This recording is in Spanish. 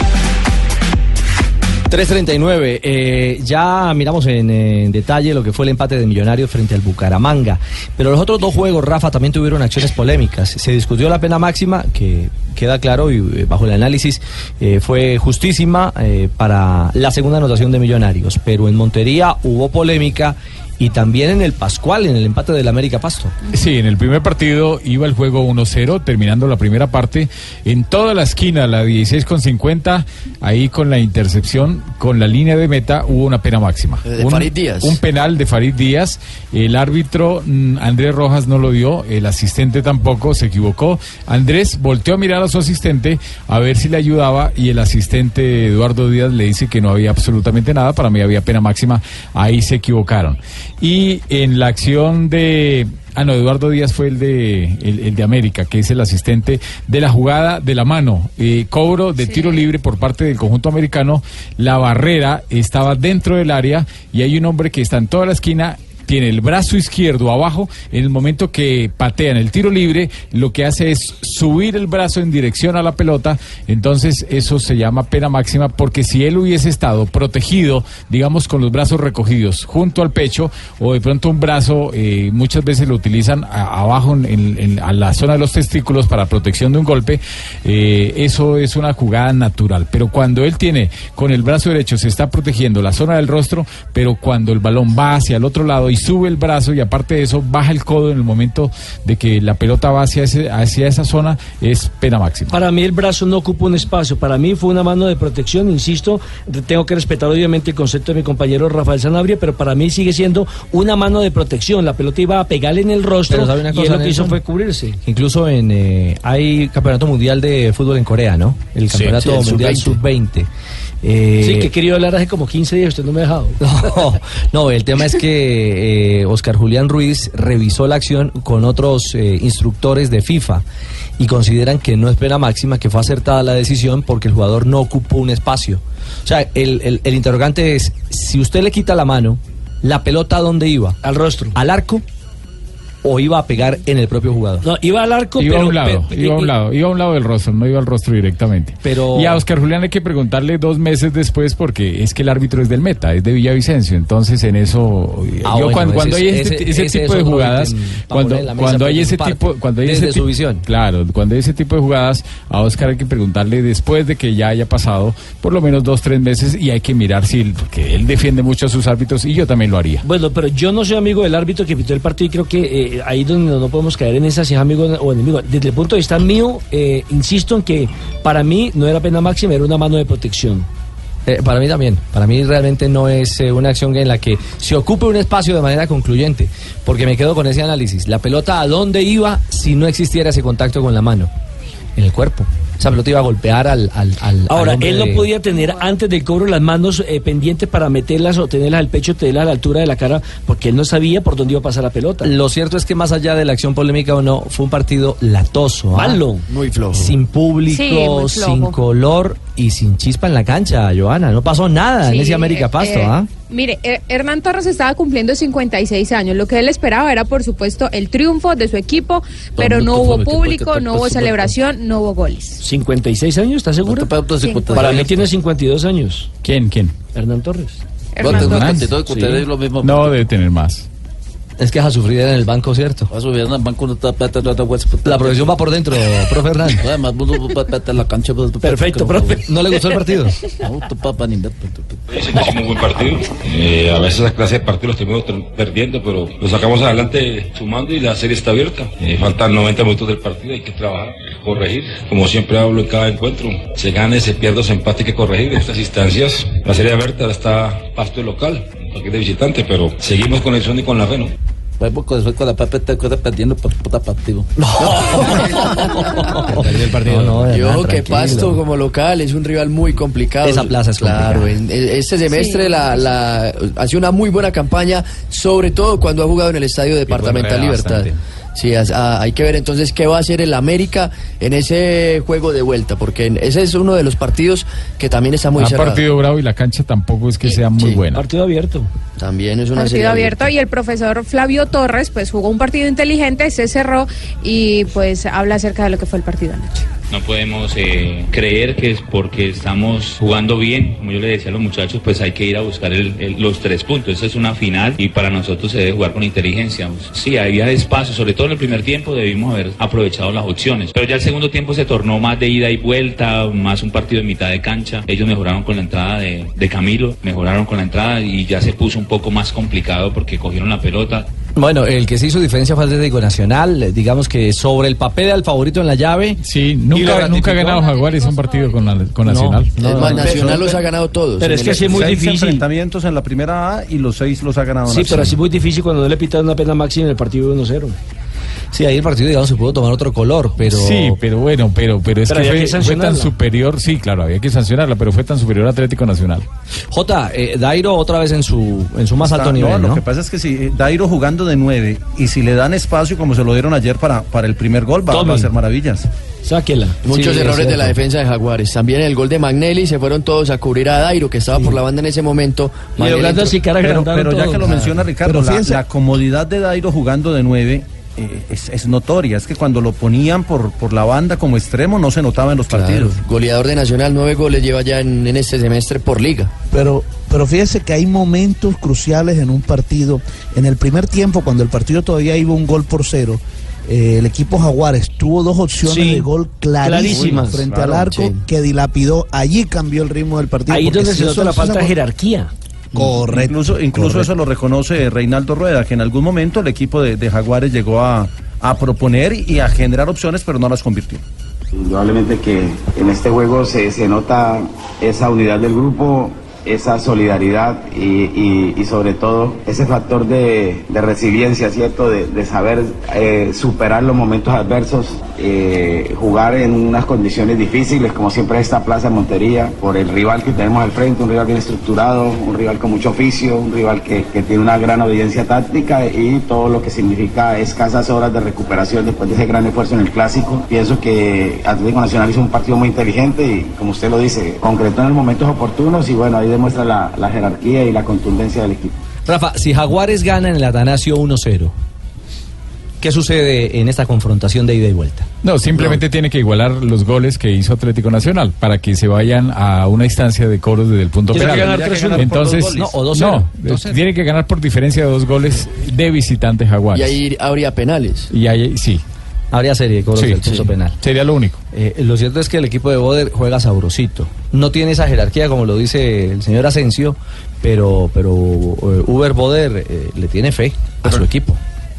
339. eh, ya miramos en, eh, en detalle lo que fue el empate de Millonarios frente al Bucaramanga. Pero los otros dos juegos, Rafa, también tuvieron acciones polémicas. Se discutió la pena máxima, que queda claro y eh, bajo el análisis eh, fue justísima eh, para la segunda anotación de Millonarios. Pero en Montería hubo polémica y también en el Pascual, en el empate del América Pasto. Sí, en el primer partido iba el juego 1-0, terminando la primera parte. En toda la esquina, la 16 con 50, ahí con la intercepción, con la línea de meta, hubo una pena máxima. De un, Farid Díaz. Un penal de Farid Díaz. El árbitro mm, Andrés Rojas no lo dio, el asistente tampoco, se equivocó. Andrés volteó a mirar a su asistente a ver si le ayudaba y el asistente Eduardo Díaz le dice que no había absolutamente nada, para mí había pena máxima, ahí se equivocaron. Y en la acción de... Ah, no, Eduardo Díaz fue el de, el, el de América, que es el asistente de la jugada de la mano. Eh, cobro de tiro libre por parte del conjunto americano. La barrera estaba dentro del área y hay un hombre que está en toda la esquina. Tiene el brazo izquierdo abajo. En el momento que patean el tiro libre, lo que hace es subir el brazo en dirección a la pelota. Entonces, eso se llama pena máxima porque si él hubiese estado protegido, digamos, con los brazos recogidos junto al pecho o de pronto un brazo, eh, muchas veces lo utilizan a- abajo en, en- en- a la zona de los testículos para protección de un golpe, eh, eso es una jugada natural. Pero cuando él tiene con el brazo derecho, se está protegiendo la zona del rostro, pero cuando el balón va hacia el otro lado y sube el brazo y aparte de eso baja el codo en el momento de que la pelota va hacia, ese, hacia esa zona, es pena máxima. Para mí el brazo no ocupa un espacio, para mí fue una mano de protección, insisto, re- tengo que respetar obviamente el concepto de mi compañero Rafael Sanabria, pero para mí sigue siendo una mano de protección, la pelota iba a pegarle en el rostro Pero ¿sabe una y él cosa, lo que hizo Nelson? fue cubrirse. Incluso en eh, hay campeonato mundial de fútbol en Corea, ¿no? El Sí, campeonato sí, el mundial sub-20. Eh, sí, que he querido hablar hace como 15 días, usted no me ha dejado. No, no, el tema es que eh, Oscar Julián Ruiz revisó la acción con otros eh, instructores de FIFA y consideran que no es pena máxima, que fue acertada la decisión porque el jugador no ocupó un espacio. O sea, el, el- el interrogante es, si usted le quita la mano, ¿la pelota a dónde iba? Al rostro. ¿Al arco? ¿O iba a pegar en el propio jugador? No, iba al arco, Iba a un lado, iba a un lado, iba a un lado del rostro, no iba al rostro directamente. Pero- y a Oscar Julián hay que preguntarle dos meses después porque es que el árbitro es del Meta, es de Villavicencio, entonces en eso yo Ah, bueno, cuando, ese cuando es- hay este, ese- ese ese es tipo de otro jugadas, ítem para cuando, poner en la mesa cuando hay por ese su parte, tipo, cuando hay desde ese su ti- visión. claro, cuando hay ese tipo de jugadas a Oscar hay que preguntarle después de que ya haya pasado por lo menos dos tres meses y hay que mirar si él- porque él defiende mucho a sus árbitros y yo también lo haría. Bueno, pero yo no soy amigo del árbitro que pitó el partido y creo que eh, ahí donde no podemos caer en esa si es amigo o enemigo. Desde el punto de vista mío, eh, insisto en que para mí no era pena máxima, era una mano de protección. Eh, para mí también, para mí realmente no es eh, una acción en la que se ocupe un espacio de manera concluyente, porque me quedo con ese análisis. La pelota a dónde iba si no existiera ese contacto con la mano, en el cuerpo. Esa pelota iba a golpear al... al, al- al Ahora, hombre él de- no podía tener antes del cobro las manos eh, pendientes para meterlas o tenerlas al pecho, tenerlas a la altura de la cara, porque él no sabía por dónde iba a pasar la pelota. Lo cierto es que más allá de la acción polémica o no, fue un partido latoso. ¿ah? Malo. Muy flojo. Sin Sí, muy público, flojo. sin color y sin chispa en la cancha, Joana. No pasó nada Ah, en Sí, ese América eh, Pasto, eh, ¿ah? Mire, Her- Hernán Torres estaba cumpliendo 56 años. Lo que él esperaba era, por supuesto, el triunfo de su equipo, pero mundo no hubo conforme, que público, por- no por hubo supuesto. celebración, no hubo goles. ¿56 años? ¿Estás seguro? Para mí tiene 52 años. ¿Quién? ¿Quién? Hernán Torres. Hernán ¿Más? Torres. Sí. No debe tener más. Es que a sufrir en el banco, ¿cierto? A sufrir en el banco no está plata, no está La producción va por dentro, profe Hernán. Además, no está plata en la cancha. Perfecto, profe. ¿No le gustó el partido? No, tu papá ni me- Dicen que hicimos un buen partido. Eh, a veces las clases de partidos los terminamos ter- perdiendo, pero lo sacamos adelante sumando y la serie está abierta. Eh, faltan 90 minutos del partido, hay que trabajar, corregir. Como siempre hablo en cada encuentro, se gane, se pierde, se empate, hay que corregir. En estas instancias, la serie abierta está pasto de local, aquí de visitante, pero seguimos con el son y con la fe, ¿no? Poco después con la papa te acuerdas perdiendo por puta partido. Perdió el partido. Yo que Pasto como local es un rival muy complicado. Esa plaza es Claro, complicada. en- en- este semestre Sí. la, la- hace una muy buena campaña, sobre todo cuando ha jugado en el Estadio Departamental rueda Libertad. bastante. Sí, as- a- hay que ver entonces qué va a hacer el América en ese juego de vuelta, porque en- ese es uno de los partidos que también está muy Ha cerrado. partido bravo y la cancha tampoco es que sea muy buena. Partido abierto. También es una serie Partido abierto y el profesor Flavio Torres pues jugó un partido inteligente, se cerró y pues habla acerca de lo que fue el partido anoche. No podemos eh, creer que es porque estamos jugando bien, como yo le decía a los muchachos, pues hay que ir a buscar el- el- los tres puntos. Esta es una final y para nosotros se debe jugar con inteligencia. Sí, había espacio, sobre todo en el primer tiempo debimos haber aprovechado las opciones, pero ya el segundo tiempo se tornó más de ida y vuelta, más un partido en mitad de cancha. Ellos mejoraron con la entrada de, de Camilo, mejoraron con la entrada y ya se puso un poco más complicado porque cogieron la pelota, Bueno, el que se hizo diferencia fue Atlético Nacional, digamos que sobre el papel al favorito en la llave. Sí, Nunca, nunca ha ganado Jaguares un partido con, la- con Nacional. No, no, Nacional los ha ganado todos. Pero es que así es muy Seis difícil. enfrentamientos en la primera A y los seis los ha ganado Sí, pero Nacional. así es muy difícil cuando no le pitan una pena máxima en el partido 1-0. Sí, ahí el partido, digamos, se pudo tomar otro color, pero. Sí, pero bueno, pero, pero es Pero que, había fue, que fue tan sancionarla. superior, sí, claro, había que sancionarla, pero fue tan superior a Atlético Nacional. J, eh, Dairo otra vez en su, en su más Está- alto no, nivel, ¿no? Lo que pasa es que si eh, Dairo jugando de nueve y si le dan espacio como se lo dieron ayer para, para el primer gol, va, va a Tomen. hacer maravillas. Sáquela. Muchos errores de la defensa de Jaguares. También el gol de Magnelli se fueron todos a cubrir a Dairo, que estaba por la banda en ese momento. Magnelli entró- pero, pero ya que lo menciona Ricardo, la, la comodidad de Dairo jugando de nueve eh, es, es notoria. Es que cuando lo ponían por, por la banda como extremo no se notaba en los partidos. Goleador de Nacional, nueve goles lleva ya en, en este semestre por liga. Pero, pero fíjese que hay momentos cruciales en un partido. En el primer tiempo, cuando el partido todavía iba un gol por cero, eh, el equipo Jaguares tuvo dos opciones Sí, de gol clarísimas, clarísimas, frente claro, al arco sí. que dilapidó. Allí cambió el ritmo del partido. Ahí es porque donde si se eso nota no la falta de hace- jerarquía. Correcto. Incluso, incluso eso lo reconoce Reinaldo Rueda, que en algún momento el equipo de, de Jaguares llegó a, a proponer y a generar opciones, pero no las convirtió. Indudablemente que en este juego se, se nota esa unidad del grupo, esa solidaridad y, y- y sobre todo ese factor de, de resiliencia, ¿cierto? De, de saber eh, superar los momentos adversos, eh, jugar en unas condiciones difíciles, como siempre es esta plaza de Montería, por el rival que tenemos al frente, un rival bien estructurado, un rival con mucho oficio, un rival que, que tiene una gran obediencia táctica y todo lo que significa escasas horas de recuperación después de ese gran esfuerzo en el clásico. Pienso que Atlético Nacional hizo un partido muy inteligente y, como usted lo dice, concretó en los momentos oportunos y bueno, ahí demuestra la- la jerarquía y la contundencia del equipo. Rafa, si Jaguares gana en el Atanasio 1-0, ¿qué sucede en esta confrontación de ida y vuelta? No, simplemente tiene que igualar los goles que hizo Atlético Nacional para que se vayan a una instancia de coros desde el punto Tiene que penal. ganar Tendría que 3-1. ganar por dos Entonces, goles. No, o 2-0. no, eh, tiene que ganar por diferencia de dos goles de visitante Y Jaguares. ahí habría penales. Y ahí sí. Habría serie de cobros Sí, del punto sí. penal. Eh, Sería lo único. lo cierto es que el equipo de Boder juega sabrosito. No tiene esa jerarquía como lo dice el señor Asensio, pero, pero eh, Uber Boder eh, le tiene fe a su equipo.